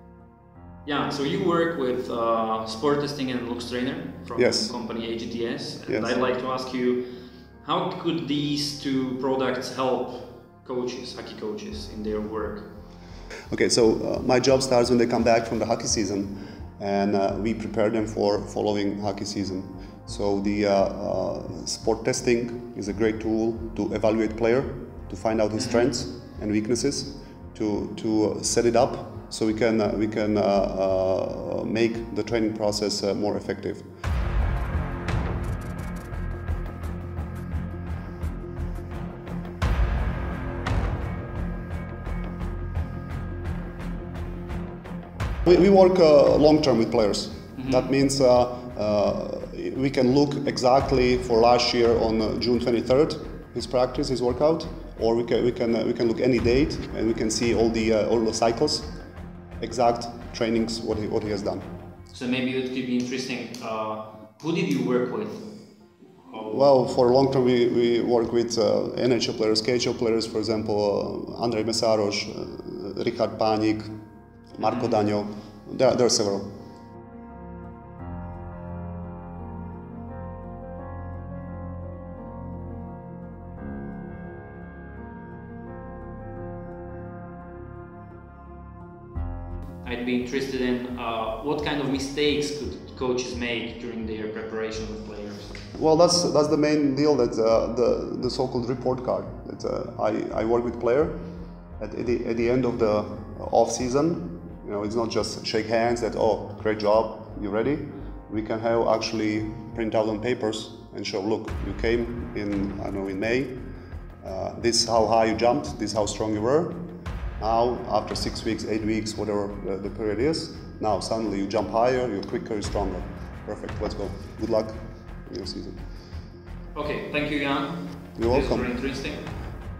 yeah, so you work with uh, sport testing and looks trainer from Yes. company HDTS, and Yes. I'd like to ask you, how could these two products help coaches, hockey coaches, in their work? Okay, so uh, my job starts when they come back from the hockey season, and uh, we prepare them for following hockey season. So the uh, uh, sport testing is a great tool to evaluate player, to find out his strengths and weaknesses, to to set it up so we can uh, we can uh, uh, make the training process uh, more effective. We, we work uh, long term with players. That means uh, uh, we can look exactly for last year on June 23rd his practice, his workout, or we can we can uh, we can look any date and we can see all the uh, all the cycles, exact trainings what he what he has done. So maybe it could be interesting. Uh, who did you work with? Well, for long term, we, we work with uh, NHL players, KHL players, for example, uh, Andrej Meszaros, uh, Richard Panik, Marko Dano. There, there are several. I'd be interested in uh, what kind of mistakes could coaches make during their preparation with players. Well, that's that's the main deal. That uh, the the so-called report card. That uh, I I work with player at, at the at the end of the off season. You know, it's not just shake hands. That oh, great job, you ready? We can have actually print out on papers and show. Look, you came in I know in May. Uh, this is how high you jumped. This is how strong you were. Now, after six weeks, eight weeks, whatever the, the period is, now suddenly you jump higher, you're quicker, you're stronger. Perfect. Let's go. Good luck in your season. Okay, thank you, Jan. You're This was welcome. very interesting.